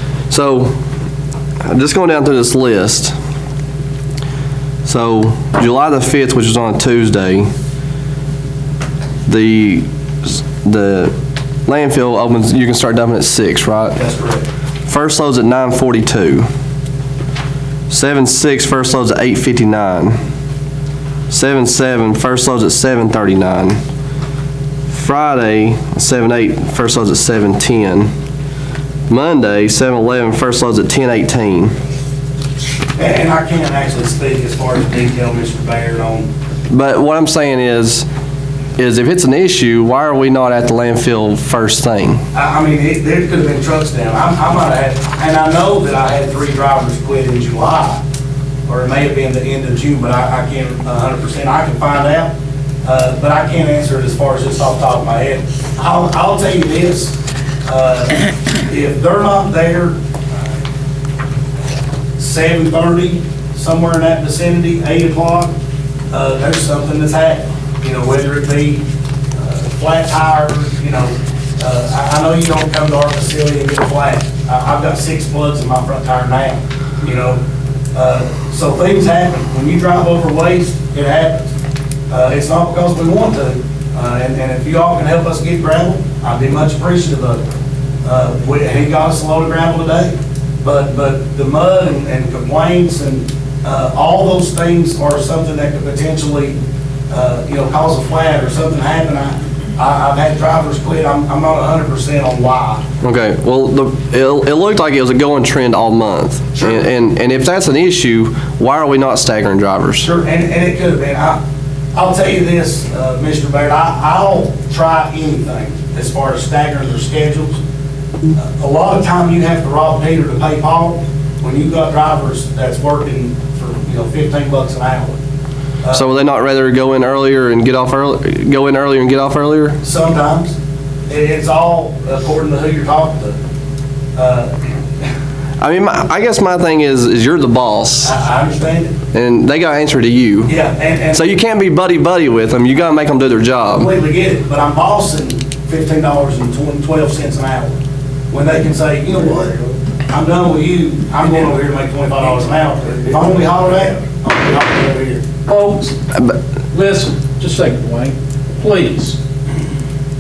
So, I'm just going down through this list. So, July the 5th, which is on a Tuesday, the, the landfill opens, you can start dumping at 6, right? That's correct. First load's at 942. 7-6, first load's at 859. 7-7, first load's at 739. Friday, 7-8, first load's at 710. Monday, 7-11, first load's at 1018. And- And I can't actually speak as far as detail, Mr. Baird, on, But what I'm saying is, is if it's an issue, why are we not at the landfill first thing? I, I mean, it, there could have been trucks down. I, I might have had, and I know that I had three drivers quit in July, or it may have been the end of June, but I, I can't a hundred percent, I can find out. Uh, but I can't answer it as far as just off the top of my head. I'll, I'll tell you this, uh, if they're not there, seven thirty, somewhere in that vicinity, eight o'clock, uh, there's something that's happened. You know, whether it be, uh, flat tire, you know, uh, I, I know you don't come to our facility and get flat. I, I've got six plugs in my front tire now, you know? Uh, so things happen. When you drive over waste, it happens. Uh, it's not because we want to, uh, and, and if you all can help us get gravel, I'd be much appreciative of it. Uh, we, and he got us a load of gravel today. But, but the mud and- and complaints and uh, all those things are something that could potentially, uh, you know, cause a flat or something happen. I, I- I've had drivers quit. I'm, I'm not hundred percent on why. Okay, well, the, it, it looked like it was a going trend all month. Sure. And- And, and if that's an issue, why are we not staggering drivers? Sure, and, and it could have been. I, I'll tell you this, uh, Mr. Baird, I, I'll try anything as far as staggering their schedules. Uh, A lot of time you have to rob Peter to pay Paul when you've got drivers that's working for, you know, fifteen bucks an hour. So would they not rather go in earlier and get off early, go in earlier and get off earlier? Sometimes. It- It's all according to who you're talking to. Uh, I mean, my, I guess my thing is, is you're the boss, I I understand it. and they got to answer to you. Yeah, and, and So you can't be buddy buddy with them. You got to make them do their job. completely get it, but I'm bossing fifteen dollars and twelve cents an hour. When they can say, you know what, I'm done with you, I'm going over here to make twenty-five dollars an hour. If I'm gonna be hollered at, I'm gonna be hollered over here. Folks, listen, just a second, Dwayne, please.